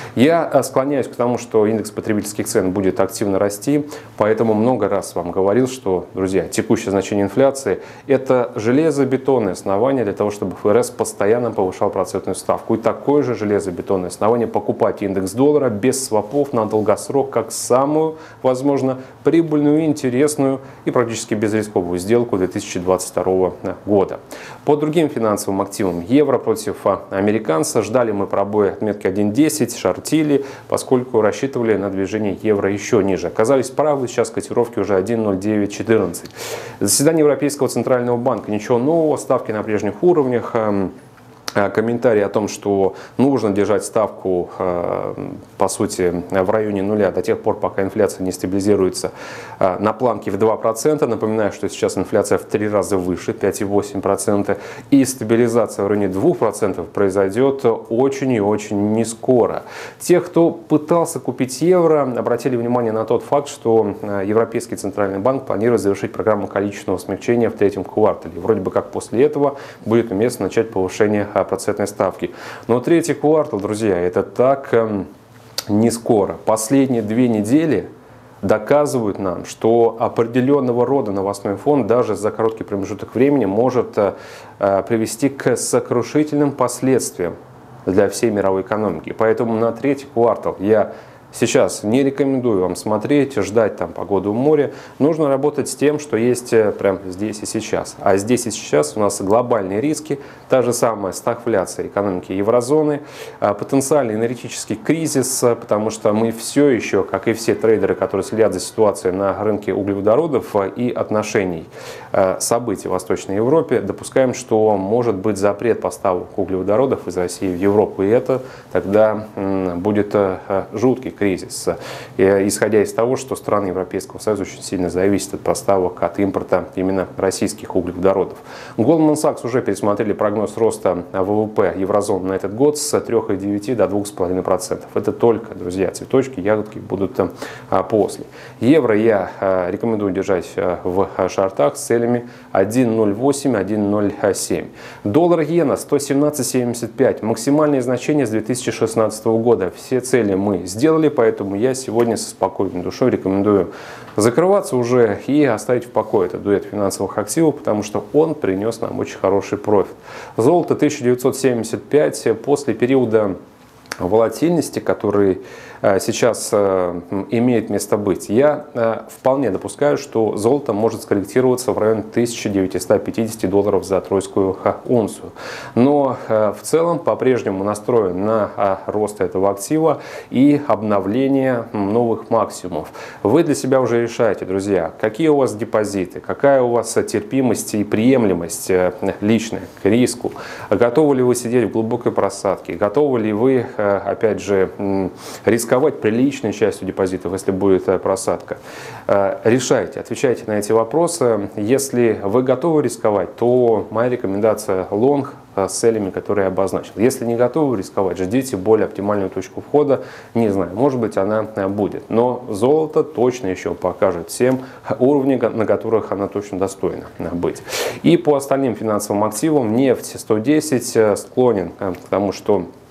Я склоняюсь к тому, что индекс потребительских цен будет активно расти, поэтому много раз вам говорил, что, друзья, текущее значение инфляции это железобетонное основание для того, чтобы ФРС постоянно повышал процентную ставку. И такое же железобетонное основание покупать индекс доллара без свопов на долгосрок как самую, возможно, прибыльную, интересную и практически безрисковую сделку 2022 года. По другим финансовым активам евро против американца ждали мы пробоя отметки 1.10, шортили, поскольку рассчитывали на движение евро еще ниже. Оказались правы, сейчас котировки уже 1.0914. Заседание Европейского центрального банка ничего нового, ставки на прежних уровнях. Э, комментарий о том, что нужно держать ставку, э, по сути, в районе нуля до тех пор, пока инфляция не стабилизируется э, на планке в 2%. Напоминаю, что сейчас инфляция в три раза выше, 5,8%. И стабилизация в районе 2% произойдет очень и очень не скоро. Те, кто пытался купить евро, обратили внимание на тот факт, что Европейский Центральный банк планирует завершить программу количественного смягчения в третьем квартале. Вроде бы как после этого будет уместно начать повышение процентной ставки. Но третий квартал, друзья, это так эм, не скоро. Последние две недели доказывают нам, что определенного рода новостной фон даже за короткий промежуток времени может э, э, привести к сокрушительным последствиям для всей мировой экономики. Поэтому на третий квартал я Сейчас не рекомендую вам смотреть, ждать там погоду в море. Нужно работать с тем, что есть э, прямо здесь и сейчас. А здесь и сейчас у нас глобальные риски, та же самая стагфляция экономики еврозоны, а, потенциальный энергетический кризис, э, потому что мы все еще, как и все трейдеры, которые следят за ситуацией на рынке углеводородов э, и отношений событий в Восточной Европе, допускаем, что может быть запрет поставок углеводородов из России в Европу. И это тогда будет жуткий кризис, исходя из того, что страны Европейского Союза очень сильно зависят от поставок, от импорта именно российских углеводородов. Goldman Sachs уже пересмотрели прогноз роста ВВП еврозоны на этот год с 3,9 до 2,5%. Это только, друзья, цветочки, ягодки будут а, после. Евро я а, рекомендую держать в шартах с целями 1,08, 1,07. Доллар иена 117,75. Максимальные значения с 2016 года. Все цели мы сделали, поэтому я сегодня со спокойной душой рекомендую закрываться уже и оставить в покое этот дуэт финансовых активов, потому что он принес нам очень хороший профит. Золото 1975 после периода волатильности, который Э, сейчас э, имеет место быть. Я э, вполне допускаю, что золото может скорректироваться в районе 1950 долларов за тройскую унцию. Но в целом по-прежнему настроен на рост этого актива и обновление новых максимумов. Вы для себя уже решаете, друзья, какие у вас депозиты, какая у вас терпимость и приемлемость личная к риску, готовы ли вы сидеть в глубокой просадке, готовы ли вы, опять же, рисковать рисковать приличной частью депозитов, если будет э, просадка. Э, решайте, отвечайте на эти вопросы. Если вы готовы рисковать, то моя рекомендация лонг с целями, которые я обозначил. Если не готовы рисковать, ждите более оптимальную точку входа. Не знаю, может быть она будет. Но золото точно еще покажет всем уровни, на которых она точно достойна быть. И по остальным финансовым активам нефть 110 склонен к тому, что